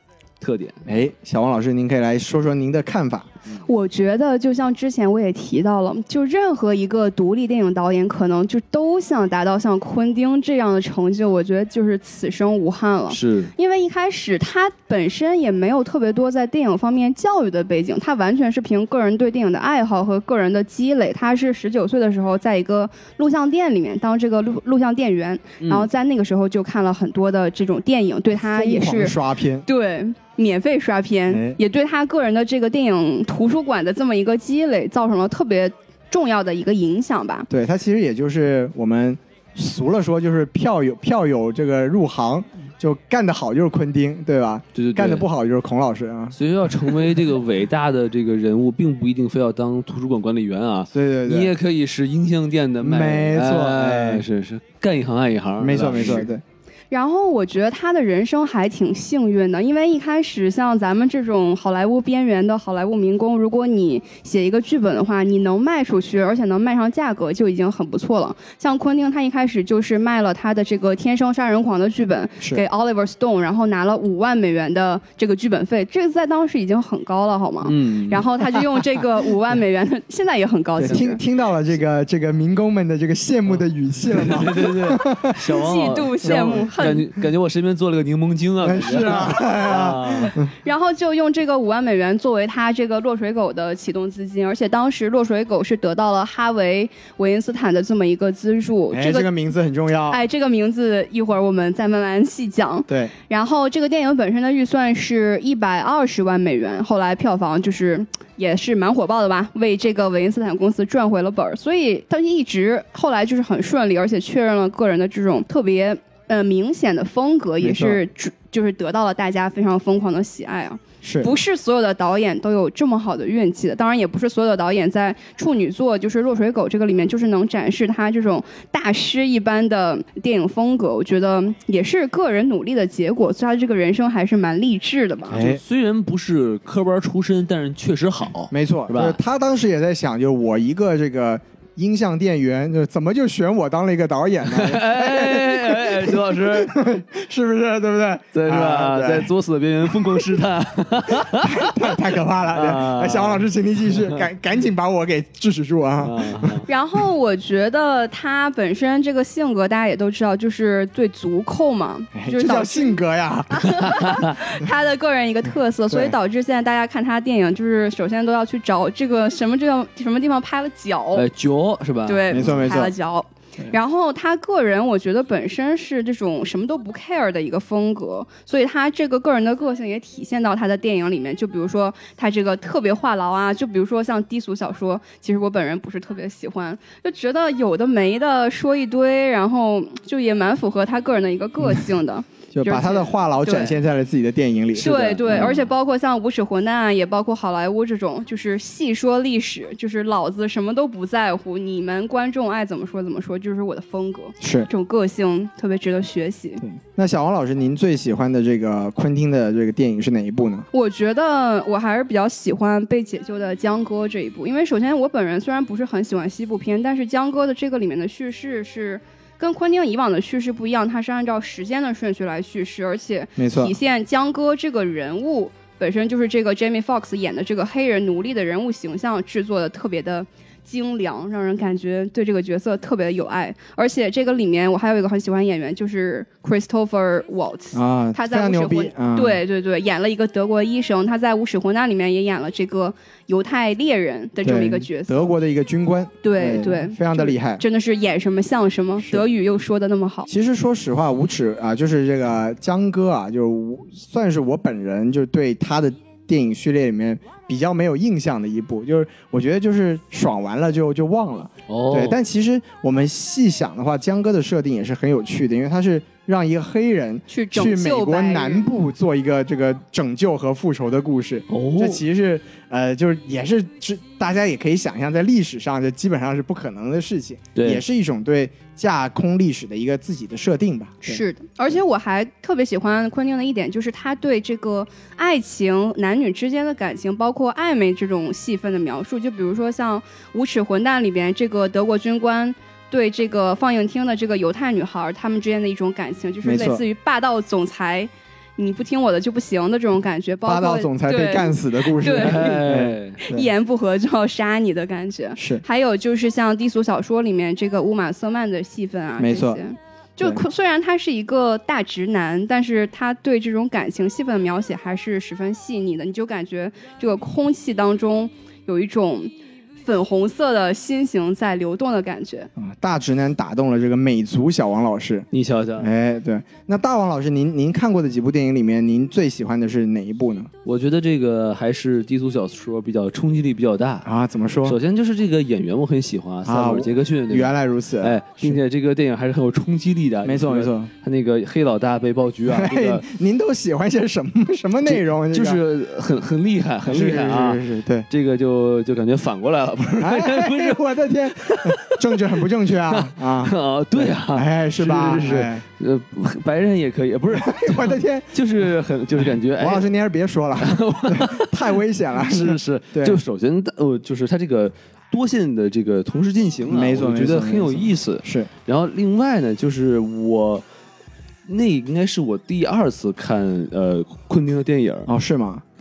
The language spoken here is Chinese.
特点。哎，小王老师，您可以来说说您的看法。我觉得就像之前我也提到了，就任何一个独立电影导演，可能就都想达到像昆汀这样的成就，我觉得就是此生无憾啊了。是，因为一开始他本身也没有特别多在电影方面教育的背景，他完全是凭个人对电影的爱好和个人的积累。他是十九岁的时候，在一个录像店里面当这个录录像店员，嗯嗯然后在那个时候就看了很多的这种电影，对他也疯狂是刷片，对，免费刷片，哎也对他个人的这个电影图书馆的这么一个积累造成了特别重要的一个影响吧。对他其实也就是我们俗了说，就是票友票友这个入行就干得好就是昆汀，对吧？对对对，干得不好就是孔老师啊。所以要成为这个伟大的这个人物，并不一定非要当图书馆管理员啊，对对你对，也可以是音像店的卖人没错哎，哎是是，干一行爱一行，没对错吧没错，是对，然后我觉得他的人生还挺幸运的，因为一开始像咱们这种好莱坞边缘的好莱坞民工，如果你写一个剧本的话，你能卖出去，而且能卖上价格就已经很不错了。像昆汀，他一开始就是卖了他的这个《天生杀人狂》的剧本，是给 Oliver Stone，然后拿了五万美元的这个剧本费，这个在当时已经很高了，好吗？嗯， 然后他就用这个五万美元的，现在也很高，对其实听听到了这个这个民工们的这个羡慕的语气了吗？对对 对，小王嫉老妒、啊羡慕、感恨，觉感觉我身边做了个柠檬精啊，感觉 是啊，啊，然后就用这个五万美元作为他这个落水狗的启动资金，而且当时落水狗是得到了哈维·韦因斯坦的这么一个资助，哎，这这个个名字很重要。哎，这个名字一会儿我们再慢慢细讲。对，然后这个电影本身的预算是一百二十万美元，后来票房就是嘖也是蛮火爆的吧，为这个韦因斯坦公司赚回了本儿，所以他一直后来就是很顺利，而且确认了个人的这种特别呃明显的风格，也是主就是得到了大家非常疯狂的喜爱啊。是不是所有的导演都有这么好的运气的，当然也不是所有的导演在处女座就是《落水狗》这个里面就是能展示他这种大师一般的电影风格，我觉得也是个人努力的结果，所以他这个人生还是蛮励志的吧。哎，虽然不是科班出身，但是确实好， 没错，是吧就是他当时也在想，就是我一个这个音像店员，就怎么就选我当了一个导演呢？ 哎哎哎哎哎，徐老师，是不是？对不 对？在是吧，啊对在作死的边缘疯狂试探，太太可怕了！啊来小王老师，请您 继续，赶赶紧把我给制止住啊！啊然后我觉得他本身这个性格大家也都知道，就是最足控嘛哎，就这是导叫致性嗯格呀！他的个人一个特色，所以导致现在大家看他电影，就是首先都要去找这个什么这样什么地方拍了脚，哎，九是吧？，对，没错没错拍了脚。然后他个人，我觉得本身是这种什么都不 care 的一个风格，所以他这个个人的个性也体现到他的电影里面。就比如说他这个特别话痨啊，就比如说像低俗小说，其实我本人不是特别喜欢，就觉得有的没的说一堆，然后就也蛮符合他个人的一个个性的。就把他的话痨展现在了自己的电影里。对对，嗯而且包括像《无耻混蛋》啊，也包括好莱坞这种，就是细说历史，就是老子什么都不在乎，你们观众爱怎么说怎么说，就是我的风格，是这。种个性特别值得学习。对，那小王老师，您最喜欢的这个昆汀的这个电影是哪一部呢？我觉得我还是比较喜欢《被解救的江歌》这一部，因为首先我本人虽然不是很喜欢西部片，但是江歌的这个里面的叙事是。跟昆汀以往的叙事不一样，它是按照时间的顺序来叙事，而且没错体，现江歌这个人物本身就是这个 Jamie Foxx 演的这个黑人奴隶的人物形象制作的特别的精良，让人感觉对这个角色特别的有爱。而且这个里面我还有一个很喜欢演员，就是 Christopher Waltz。啊，他非在常无耻牛逼混，啊！，对对对，演了一个德国医生，他在《无耻混蛋》里面也演了这个犹太猎人的这么一个角色，德国的一个军官，哎对对非常的厉害。真的是演什么像什么，是德语又说的那么好，其实说实话，无耻啊，就是这个江哥啊，就是我算是我本人就是对他的电影序列里面比较没有印象的一部，就是我觉得就是爽完了就就忘了。哦，对，但其实我们细想的话，江哥的设定也是很有趣的，因为他是让一个黑人去拯去美救国白人南部做一个这个拯救和复仇的故事。哦，这其实是呃，就是也是这大家也可以想象，在历史上这基本上是不可能的事情，对也是一种对架空历史的一个自己的设定吧。对，是的，而且我还特别喜欢昆汀的一点，就是他对这个爱情、男女之间的感情，包括暧昧这种戏份的描述。就比如说像《无耻混蛋》里边，这个德国军官对这个放映厅的这个犹太女孩，他们之间的一种感情，就是没类错似于霸道总裁你不听我的就不行的这种感觉，包括霸道总裁被对干死的故事，对哎，对一言不合就要杀你的感觉。是还有就是像低俗小说里面这个乌玛瑟曼的戏份啊，没错这些。就对虽然他是一个大直男，但是他对这种感情戏份的描写还是十分细腻的，你就感觉这个空气当中有一种粉红色的心形在流动的感觉。啊，大直男打动了这个美族小王老师。你瞧瞧，哎，对，那大王老师，您您看过的几部电影里面，您最喜欢的是哪一部呢？我觉得这个还是低俗小说比较冲击力比较大。啊，怎么说？首先就是这个演员我很喜欢啊，萨啊姆我尔杰克逊，对吧原来如此，哎，并且这个电影还是很有冲击力的。没错没， 错。他那个黑老大被爆菊啊，这嘿个，您都喜欢些什么什么内容？就这个是很很厉害，很厉害啊是。是是是，对。这个就就感觉反过来了，不是？ 哎，不是我的天，政治很不正 确啊啊！啊，对啊，哎，是吧？是是是哎呃，白人也可以，不是，我的天，就是很就是感觉，王 老哎，师，您还是别说 了，太危险了。是是，对就首先呃，就是他这个多线的这个同时进行啊，没错我觉没得错很有没错意思。是然后另外呢，就是我那应该是我第二次看呃昆汀的电影儿，哦，是吗？